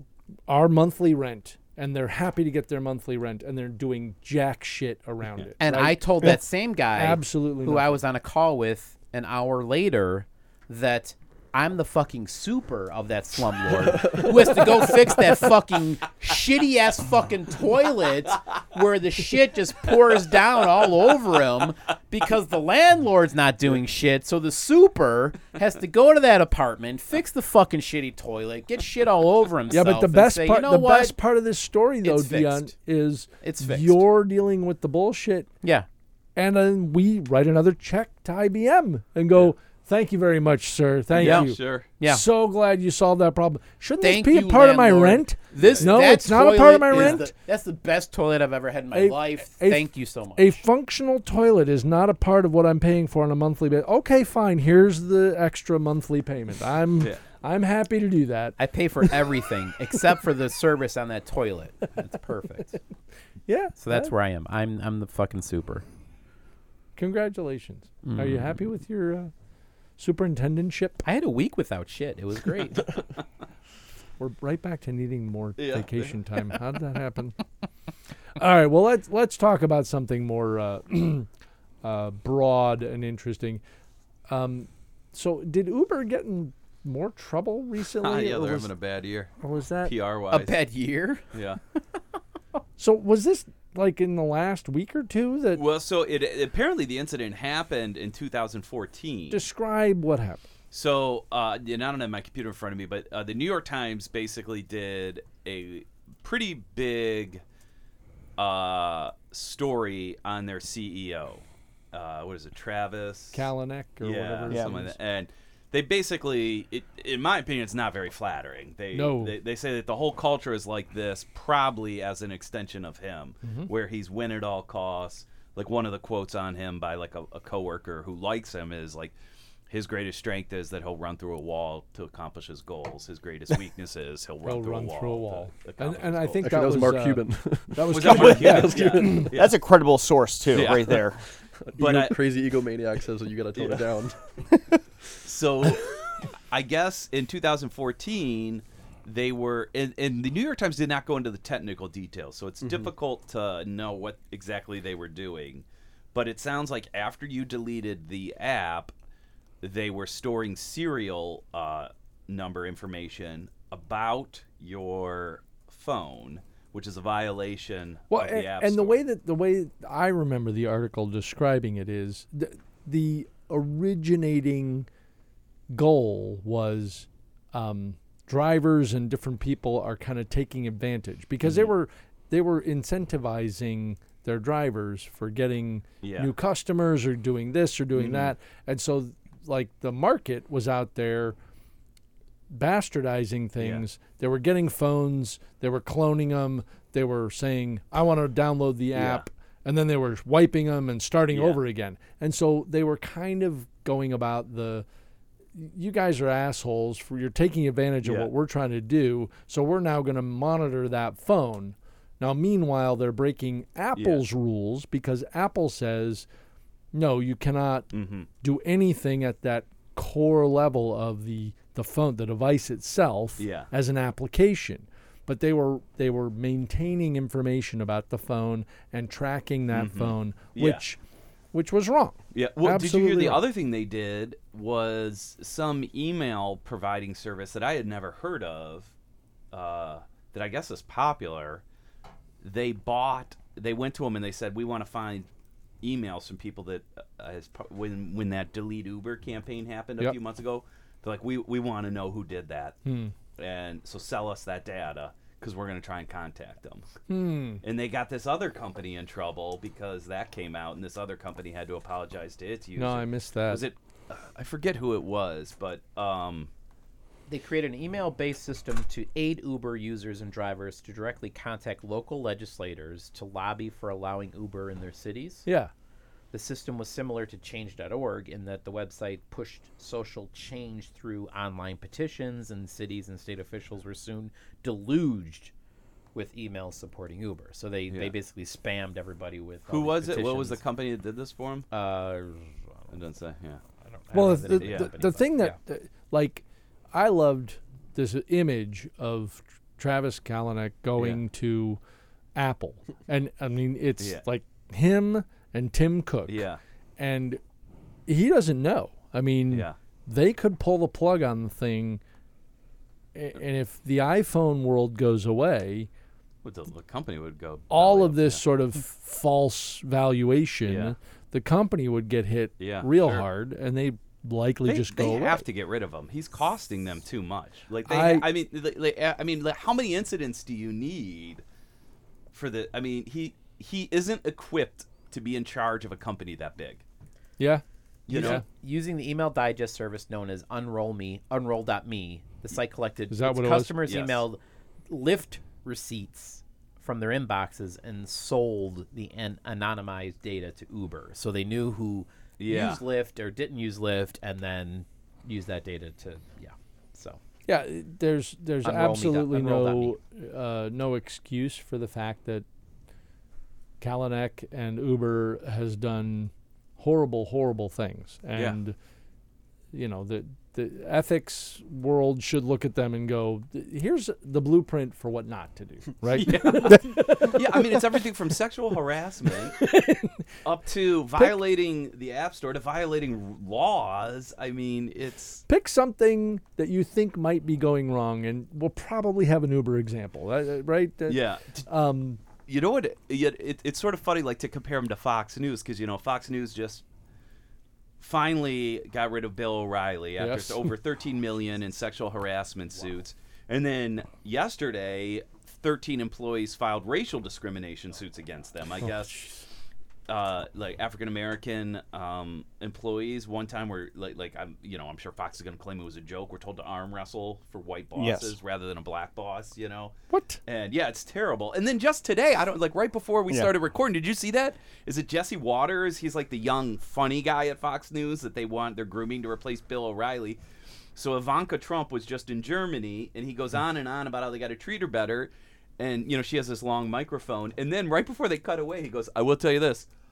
our monthly rent and they're happy to get their monthly rent and they're doing jack shit around it. And I told that same guy, Absolutely who not. I was on a call with an hour later, that I'm the fucking super of that slumlord who has to go fix that fucking shitty ass fucking toilet where the shit just pours down all over him because the landlord's not doing shit. So the super has to go to that apartment, fix the fucking shitty toilet, get shit all over Yeah, himself. but the and best say, part, you know the what? best part of this story though, It's Dion, fixed. is It's fixed. you're dealing with the bullshit, yeah. and then we write another check to IBM and go, "Thank you very much, sir. Thank Yeah. you. Sure. Yeah. So glad you solved that problem. Shouldn't Thank this be you, a part of my landlord. rent? This no, that it's not a part of my toilet is rent. the- that's the best toilet I've ever had in my A- life. a- Thank you so much. a functional toilet is not a part of what I'm paying for on a monthly basis. Okay, fine. Here's the extra monthly payment. I'm Yeah. I'm happy to do that. I pay for everything except for the service on that toilet. It's perfect. Yeah. So that's yeah. where I am. I'm I'm the fucking super. congratulations. Are Mm. you happy with your uh, superintendentship? I had a week without shit. It was great. We're right back to needing more Yeah. vacation time. How did that happen? All right. Well, let's let's talk about something more uh, uh, broad and interesting. Um, so, did Uber get in more trouble recently? Ah, yeah, or they're was, having a bad year. or was that? PR a wise. bad year. Yeah. So, was this like in the last week or two that Well, so it apparently the incident happened in 2014. describe what happened? So, uh, yeah, I don't have my computer in front of me, but uh, the New York Times basically did a pretty big uh, story on their CEO. Uh, what is it, Travis? Kalanick or yeah, whatever. something like that. And they basically, it, in my opinion, it's not very flattering. They, No. they they say that the whole culture is like this, probably as an extension of him, Mm-hmm. where he's win at all costs. Like one of the quotes on him by like a, a coworker who likes him is like, his greatest strength is that he'll run through a wall to accomplish his goals. His greatest weakness is he'll run, They'll through, run a wall through a wall. And, to accomplish and his I goals. think Actually, that was Mark uh, Cuban. That was, was that Cuban. Mark Cuban? Yeah. Yeah. Yeah. That's a credible source too, Yeah. right there. But Ego- I- crazy egomaniac says that you got to tone it down. So, I guess in 2014, they were, and, and the New York Times did not go into the technical details, so Mm-hmm. it's difficult to know what exactly they were doing. But it sounds like after you deleted the app, they were storing serial uh, number information about your phone, which is a violation Well, of a- the and, app. the Store. way that the way I remember the article describing it is the, the originating goal was um, drivers and different people are kind of taking advantage because they were they were incentivizing their drivers for getting Yeah. new customers or doing this or doing that, and so like the market was out there bastardizing things. They were getting phones. They were cloning them. They were saying, "I want to download the app," and then they were wiping them and starting over again. And so they were kind of going about the, "You guys are assholes for you're taking advantage of Yeah. what we're trying to do." So we're now going to monitor that phone. Now, meanwhile, they're breaking Apple's rules because Apple says No, you cannot Mm-hmm. do anything at that core level of the the phone, the device itself, Yeah. as an application. But they were they were maintaining information about the phone and tracking that phone, Mm-hmm. Yeah. which which was wrong. Yeah. Well, did you Absolutely hear the wrong. other thing they did was some email providing service that I had never heard of, uh, that I guess is popular. They bought. They went to them and they said, "We want to find emails from people that uh, as par- when when that delete Uber campaign happened a Yep. Hmm. few months ago. They're like, we we want to know who did that, and so sell us that data." Because we're going to try and contact them. Hmm. And they got this other company in trouble because that came out, and this other company had to apologize to its user. No, I missed that. Was it? I forget who it was, but um, They created an email based system to aid Uber users and drivers to directly contact local legislators to lobby for allowing Uber in their cities. Yeah. The system was similar to change.org in that the website pushed social change through online petitions, and cities and state officials were soon deluged with emails supporting Uber. So they, they basically spammed everybody with. all Oh, who these was it? What was the petitions. company that did this for him? Uh, I didn't say. Yeah. I well, don't the, know the, name of the, company, the but thing yeah. that, that- like, I loved this image of Tr- Travis Kalanick going to Apple, and I mean, it's Yeah. like him and Tim Cook, Yeah. and he doesn't know. I mean, Yeah. they could pull the plug on the thing, a- and if the iPhone world goes away, What the, the company would go. all belly of up, this sort of false valuation, Yeah. the company would get hit Yeah, real sure. hard, and they likely They, just they go away. have to get rid of him. He's costing them too much. Like they, I- I, mean, li- li- I mean, like, how many incidents do you need for the? I mean, he he isn't equipped to be in charge of a company that big. Yeah. You know, Using the email digest service known as Unroll Me, Unroll.me, the site collected Is that its what it was? customers Yes. emailed lift receipts from their inboxes and sold the an- anonymized data to Uber. So they knew who Yeah. used Lyft or didn't use Lyft and then used that data to, yeah. So Yeah, i- there's there's Unroll me dot- absolutely unroll dot no uh, no excuse for the fact that Kalanick and Uber has done horrible, horrible things, and you know the the ethics world should look at them and go, "Th- here's the blueprint for what not to do, right? yeah, I mean, it's everything from sexual harassment up to violating the App Store to violating r- laws. I mean, it's Pick something that you think might be going wrong, and we'll probably have an Uber example, uh, uh, right? That- yeah. Um, you know what? It, it, it's sort of funny, like to compare him to Fox News, because you know Fox News just finally got rid of Bill O'Reilly after Yes. over 13 million in sexual harassment suits, and then yesterday, 13 employees filed racial discrimination suits against them. I guess. uh, like African American um, employees. One time, where like like I'm you know I'm sure Fox is going to claim it was a joke. We're told to arm wrestle for white Yes. bosses rather than a black boss. You know What? And yeah, it's terrible. And then just today, I don't like right before we Yeah. started recording. Did you see that? Is it Jesse Waters? He's like the young funny guy at Fox News that they want they're grooming to replace Bill O'Reilly. So Ivanka Trump was just in Germany, and he goes on and on about how they got to treat her better. And you know she has this long microphone, and then right before they cut away, he goes, "I will tell you this,